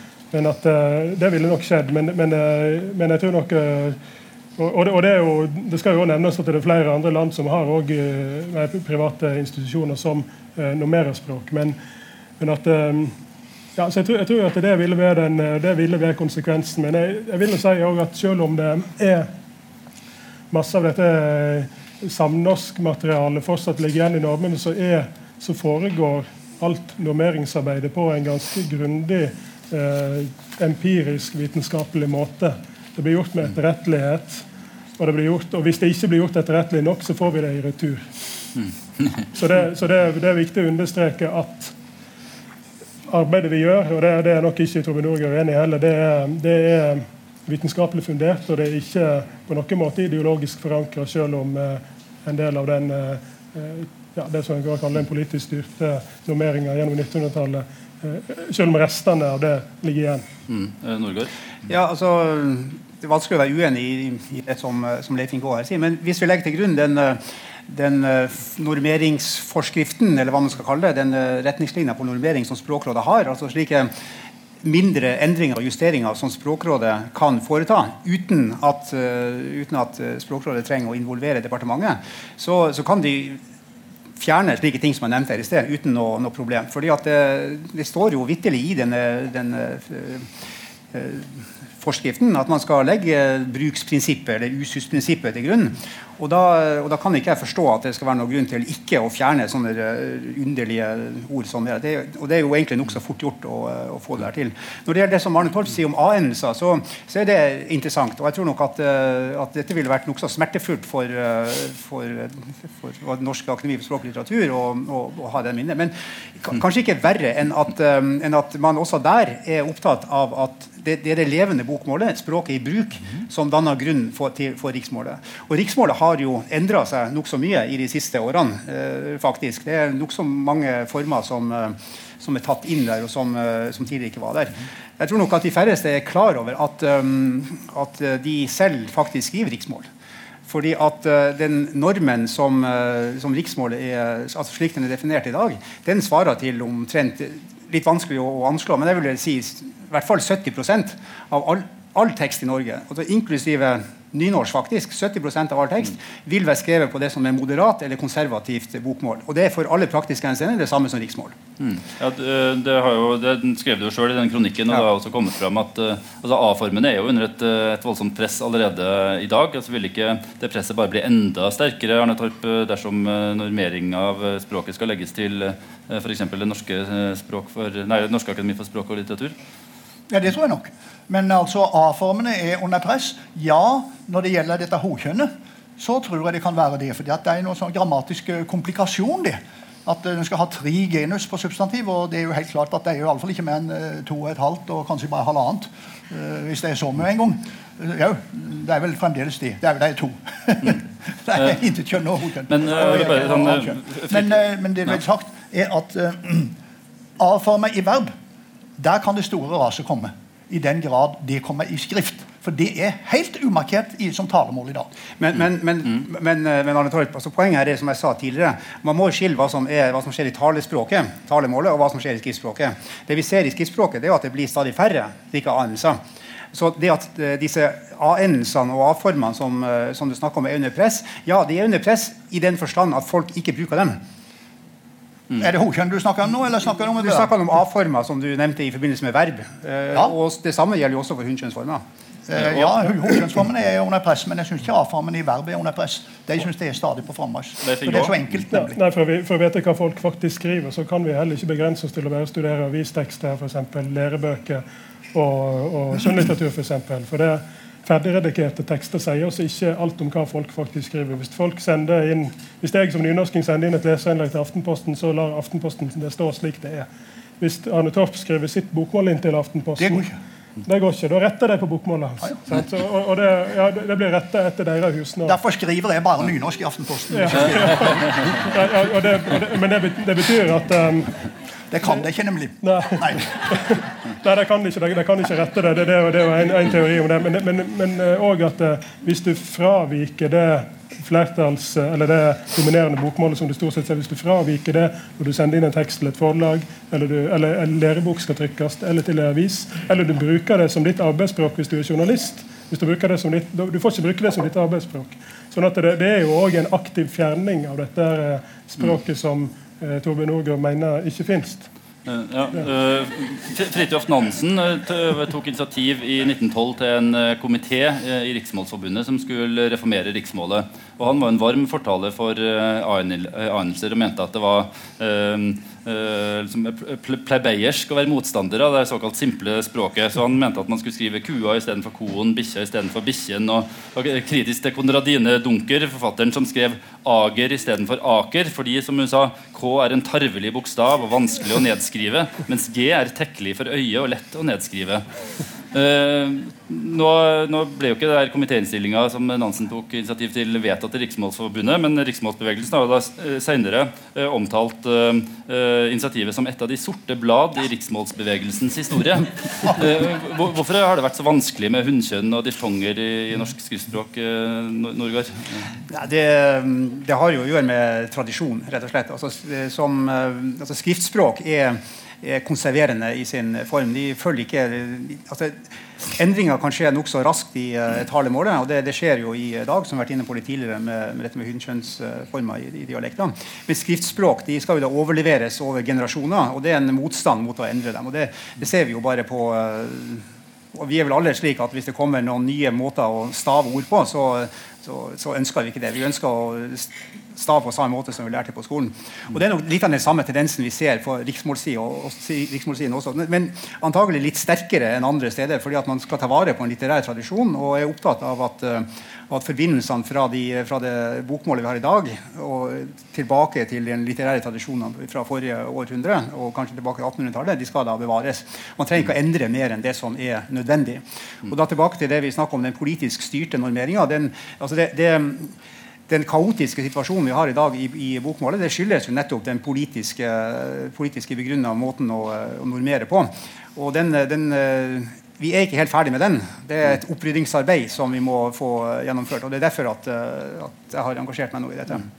Men at uh, Det ville nok skjedd. Men, men, uh, men jeg tror nok uh, og, det, og det, jo, det, skal jo nevnes at det er flere andre land som har også, private institusjoner som normerer språk. Men, men at ja, så jeg tror, jeg tror, at det ville være, den, det ville være konsekvensen. Men jeg, jeg vil si at selv om det er masse av dette samnorskmaterialet fortsatt ligger igjen i normene, så, er, så foregår alt normeringsarbeidet på en ganske grundig eh, empirisk, vitenskapelig måte. Det blir gjort med etterrettelighet. Og, det blir gjort, og hvis det ikke blir gjort etterrettelig nok, så får vi det i retur. Så, det, så det, det, er viktig å understreke at arbeidet vi gjør, og det, det er nok ikke Torbjørn Norge enig i heller, det er, det er, vitenskapelig fundert, og det er ikke på noen måte ideologisk forankra, selv om eh, en del av den eh, ja, det som jeg kan kalle en politisk styrte normeringer gjennom 1900-tallet selv om restene av det ligger igjen. Mm. Norgård? Ja, altså det er vanskelig å være uenig i, i det som, som Leif Inge her sier. Men hvis vi legger til grunn den, den normeringsforskriften, eller hva man skal kalle det, den retningslinja på normering som Språkrådet har, altså slike mindre endringer og justeringer som Språkrådet kan foreta uten at, uh, uten at Språkrådet trenger å involvere departementet, så, så, kan de fjerne slike ting som jeg nevnte her i sted, uten noe, noe problem. Fordi det, det, står jo vitterlig i denne, denne uh, forskriften at man skal legge bruksprinsippet eller ususprinsippet til grunn. Og da, og da, kan ikke jeg forstå at det skal være noen grunn til ikke å fjerne sånne eh, underlige ord som det. Og det er jo egentlig nokså fort gjort å, eh, å, få det der til. Når det gjelder det som Arne Torp sier om a-endelser, så, så, er det interessant. Og jeg tror nok at, eh, at dette ville vært nokså smertefullt for, for, for, for Norsk akademi for språk og litteratur å ha den minnet. Men kanskje ikke verre enn at, enn at man også der er opptatt av at det, det er det levende bokmålet, språket i bruk, som danner grunn for, til, for riksmålet. Og riksmålet har har jo endra seg nokså mye i de siste årene. Eh, faktisk. Det er nokså mange former som, eh, som, er tatt inn der, og som, eh, som, tidligere ikke var der. Jeg tror nok at de færreste er klar over at, um, at de selv faktisk skriver riksmål. Fordi at uh, den normen som, uh, som, riksmålet er, altså slik den er definert i dag, den svarer til omtrent Litt vanskelig å, å anslå, men jeg vil si i hvert fall 70% av all, all tekst i Norge, altså inklusive nynorsk, faktisk, 70% av all tekst, vil være skrevet på det som er moderat eller konservativt bokmål. Og det er for alle praktiske henseender det samme som riksmål. Mm. Ja, det, har jo, det skrev du jo sjøl i den kronikken, og ja. det har også kommet fram at uh, altså A-formen er jo under et, eh, et, voldsomt press allerede i dag. altså Vil ikke det presset bare bli enda sterkere Arne Torp, eh, dersom normering av språket skal legges til f.eks. Det norske, språk for, nei, norske akademi for språk og litteratur? Ja, det tror jeg nok. Men altså A-formene er under press. Ja, når det gjelder dette hokjønnet, så tror jeg det kan være det. For det er noen sånn grammatisk eh, komplikasjon. det. At den skal ha tre genus på substantiv. Og det er jo helt klart at det er jo iallfall ikke mer enn eh, to og et halvt, og kanskje bare halvannet. Eh, hvis det er så mye en gang. Jo, det er vel fremdeles det. Det er, det er to. det er intet kjønn og hokjønn. Men, sånn, men, men, det vil sagt er at A-former i verb der kan det store raset komme. I den grad det kommer i skrift. For det er helt umarkert i, som talemål i dag. Men, men, men, mm. men, eh, men Arne Torp, altså poenget her er som jeg sa tidligere, man må skille hva som, er, hva som skjer i talespråket, talemålet, og hva som skjer i skriftspråket. Det vi ser i skriftspråket, det er at det blir stadig færre slike a-endelser. Så det at uh, disse a-endelsene og a-formene som, uh, som, du snakker om, er under press, ja, de er under press i den forstand at folk ikke bruker dem. Mm. Er det hokjønn du snakker om nå? eller snakker Du om det? Du snakker om A-former, som du nevnte i forbindelse med verb. Eh, ja. Og Det samme gjelder jo også for hunnkjønnsformer. Eh, ja, Hunkjønnsformene er under press, men jeg syns ikke A-formen i verb er under press. De syns det er stadig på frammarsj. Det er så enkelt, nemlig. Ja, nei, for, vi, for, å vite hva folk faktisk skriver, så kan vi heller ikke begrense oss til å bare studere avistekster, f.eks. lærebøker og, og skjønnlitteratur, f.eks. For, for det ferdigredigerte tekster sier oss ikke alt om hva folk faktisk skriver. Hvis, folk inn, hvis jeg som nynorsking sender inn et leserinnlegg til Aftenposten, så lar Aftenposten det stå slik det er. Hvis Arne Torp skriver sitt bokmål inn til Aftenposten Det går ikke. Det. Da retter de på bokmålet hans. Ja, ja. og, og det, ja, det, blir retta etter deres hus. Derfor skriver jeg bare nynorsk i Aftenposten. Det, men det, betyr at um, det kan det ikke, nemlig. Nei, Nei. Nei det kan ikke, de, kan ikke rette det. Det, det, det er jo en, en, teori om det. Men òg at uh, hvis du fraviker det flertalls, eh, eller det dominerende bokmålet som du stort sett ser, hvis du fraviker det når du sender inn en tekst til et forlag, eller, du, eller en lærebok skal trykkes, eller til en avis, eller du bruker det som ditt arbeidsspråk hvis du er journalist hvis Du bruker det som ditt, du får ikke bruke det som ditt arbeidsspråk. Sånn at det, det er jo òg en aktiv fjerning av dette eh, språket som eh, Torbjørn Aagaard mener ikke finnes. Eh, ja, uh, Fridtjof Nansen tok initiativ i 1912 til en komité i Riksmålsforbundet som skulle reformere riksmålet. Og Han var en varm fortaler for anelser og mente at det var uh, liksom, plebeiersk å være motstander av det såkalt simple språket. Så han mente at man skulle skrive kua istedenfor koen, bikkja istedenfor bikkjen. Og, og kritisk til Konradine Dunker, forfatteren som skrev ager istedenfor aker, fordi som hun sa, K er en tarvelig bokstav og vanskelig å nedskrive, mens G er tekkelig for øyet og lett å nedskrive. Eh, nå, nå, ble jo ikke det komitéinnstillinga som Nansen tok initiativ til, vedtatt i Riksmålsforbundet, men Riksmålsbevegelsen har da eh, senere eh, omtalt initiativet som et av de sorte blad i riksmålsbevegelsens historie. Hvorfor har det vært så vanskelig med hunnkjønn og diftonger i, i norsk skriftspråk? Norgard? Det, det, har jo å gjøre med tradisjon, rett og slett. Altså, som, altså, skriftspråk er er konserverende i sin form. De følger ikke altså, Endringer kan skje nokså raskt i uh, talemålet, og det, det, skjer jo i dag, som vi har vært inne på litt tidligere med, med dette med hundkjønnsformer i, i dialektene. Men skriftspråk de skal jo da overleveres over generasjoner, og det er en motstand mot å endre dem. og Det, det ser vi jo bare på uh, og vi er vel alle slik at Hvis det kommer noen nye måter å stave ord på, så, så, så ønsker vi ikke det. Vi ønsker å stav på samme måte som vi lærte på skolen. Og Det er nok litt av den samme tendensen vi ser på riksmålssiden også, men antagelig litt sterkere enn andre steder, fordi at man skal ta vare på en litterær tradisjon og er opptatt av at, uh, at forbindelsene fra, de, fra, det bokmålet vi har i dag, og tilbake til den litterære tradisjonen fra forrige århundre, og kanskje tilbake til 1800-tallet, de skal da bevares. Man trenger ikke å endre mer enn det som er nødvendig. Og da tilbake til det vi snakker om, den politisk styrte normeringa. Altså det, det den kaotiske situasjonen vi har i dag i, i bokmålet, det skyldes jo nettopp den politiske, politiske begrunna måten å, å, normere på. Og den, den, vi er ikke helt ferdig med den. Det er et oppryddingsarbeid som vi må få gjennomført. og Det er derfor at, at jeg har engasjert meg nå i dette.